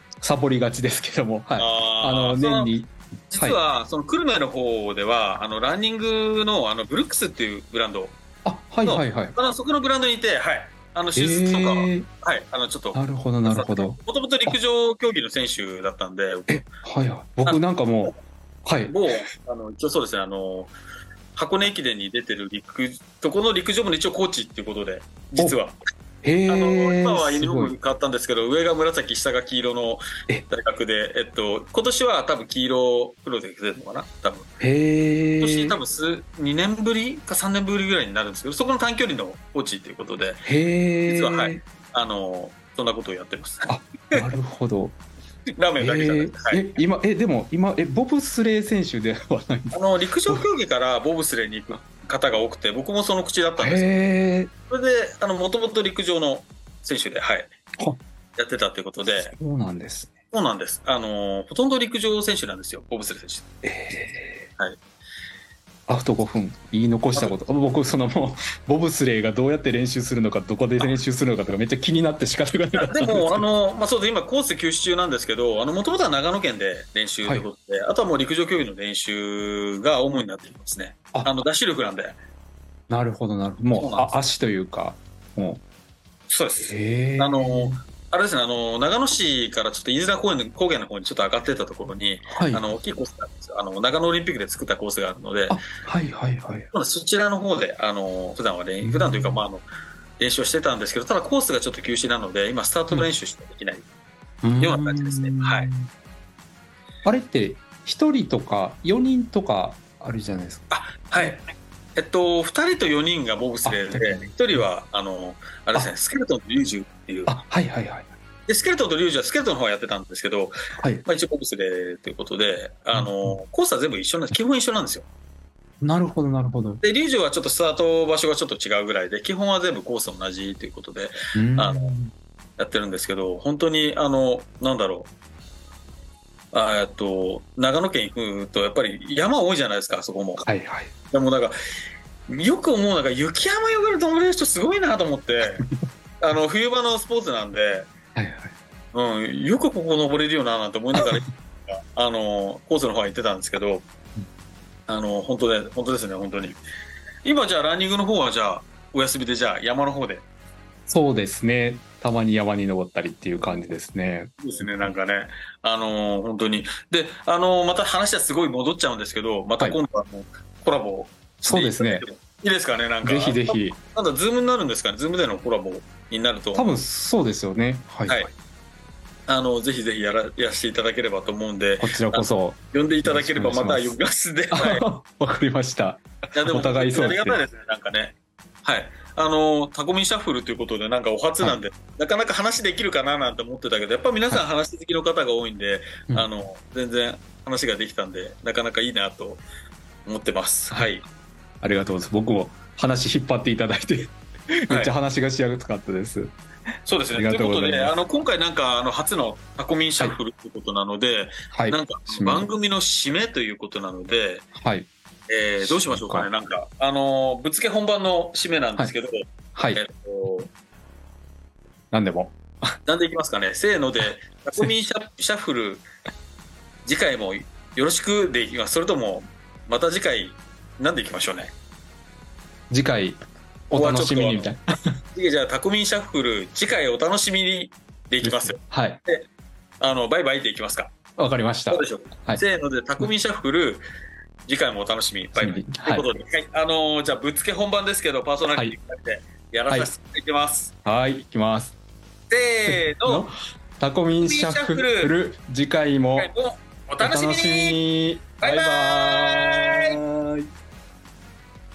サボりがちですけども、はい。ああの、ー年に、その実は、その久留米の方では、あの、ランニングの、あの、ブルックスっていうブランド、あ、はいはいはい。あの、そこのブランドにいて、はい、あの、手術とか、えーはい、あの、ちょっと、もなるほどなるほど。ともと陸上競技の選手だったんで、え、はいはい。僕なんかもう、はい。某、あの、一応そうですね、あの、箱根駅伝に出てる陸、そこの陸上部の一応コーチっていうことで、実は。へあの今はユすニフォごームい。変わったんですけど、上が紫、下が黄色のえ大学で、えっと、今年は多分黄色、黒で出てるのかな、多分へ今年多ー分数2年ぶりか3年ぶりぐらいになるんですけど、そこの短距離のコーチということで、へー実ははいあのそんなことをやってます。 あなるほど。ラーメンだけじゃなえくて、はいえ今えでも今えボブスレー選手ではないんですあの陸上競技からボブスレーに行く方が多くて、僕もその口だったか。んですけへえ。ど、それであの元々陸上の選手で、はいは、やってたということで、そうなんですね。そうなんです。あのほとんど陸上選手なんですよ、ボブスレー 選手。えーはい。あと5分言い残したこと僕そのもうボブスレーがどうやって練習するのかどこで練習するのかとかめっちゃ気になって仕方がなかったんでですけども、あの、まあ、そうです。今、コース休止中なんですけど、あの、もともとは長野県で練習ということで、あとはもう陸上競技の練習が主になっていますね。ああの、脱力なんで。なるほどなるほどもそううなんですあ足というかもそうでうす。へーあの、あれですね、あの、長野市からちょっと飯塚高原の高原の方にちょっと上がってったところに、はいあの、大きいコースがあるんですよ。あの、長野オリンピックで作ったコースがあるので、あはいはいはいそうなんですそちらの方で、あの、普段は練、普段というか、まあ、あの、練習をしてたんですけど、ただコースがちょっと休止なので、今、スタート練習しかできない。ような感じですねうんはいあれって1人とか4人とかあるじゃないですかはい。えっと、2人と4人がボブスレーあで、1人は、あの、あれですね、スケルトンとリュージュっていう。あはいはいはいで、スケルトンとリュージュはスケルトンの方はやってたんですけど、はいまあ、一応ボブスレーということで、あの、コースは全部一緒なんです。基本一緒なんですよ。なるほどなるほどで、リュージュはちょっとスタート場所がちょっと違うぐらいで、基本は全部コース同じということでうんあのやってるんですけど、本当に、あの、なんだろう。あえっと、長野県行くと、やっぱり山多いじゃないですか、あそこも。はいはいでもなんかよく思うのが雪山ヨガで登れる人すごいなと思ってあの冬場のスポーツなんで、はいはいうん、よくここ登れるよななんて思いながら あのコースの方は行ってたんですけどあの本当で本当ですね本当に今じゃあランニングの方はじゃあお休みでじゃあ山の方でそうですねたまに山に登ったりっていう感じですねそうですねなんかねあの本当にであのまた話はすごい戻っちゃうんですけどまた今度はもうコラボそうですねいいですかねなんかぜひぜひなんだ、ズームになるんですかね、ズームでのコラボになると、多分そうですよねはい、はいあのぜひぜひやらやらせていただければと思うんで、こちらこそ呼んでいただけれよば、ろしまくおた願いし呼ますびますんで、は い、わ、かりましたいやでも、お互いそうありですねがたいですね、なんかね。はい、あのタコミンシャッフルということで、なんかお初なんで、なかなか話できるかななんて思ってたけど、やっぱ皆さん、話好きの方が多いんで、うんあの全然話ができたんで、なかなかいいなと思ってます。はい、ありがとうございます僕も話引っ張っていただいてめっちゃ話がしやすかったです、そうですねありがといとううこごとざいますで、あの今回、なんかあの初のタコミンシャッフルということなので、はいなんか締め番組の締めということなので、はいえーどうしましょうかね、なんか、あのーぶっつけ本番の締めなんですけど、はえいっと何でもなんでいきますかね、せーので、タコミンシャシャッフル、次回もよろしくでいきます、それとも、また次回、なんでいきましょうね。次回お楽しみにみたいな次じゃあ、タコミンシャッフル、次回お楽しみにでいきますよ。はいあのバイバイでいきますか。わかりましたどうでしょうか。はいせーので、タコミンシャッフル、次回もお楽しみ、バイバイ。といはういことで、はいあのーじゃあ、ぶっつけ本番ですけど、パーソナリティでやらさせていただきます。はいいきますせーのの、タコミンシャッフル次回も次回もおお楽しみににバイバイバイ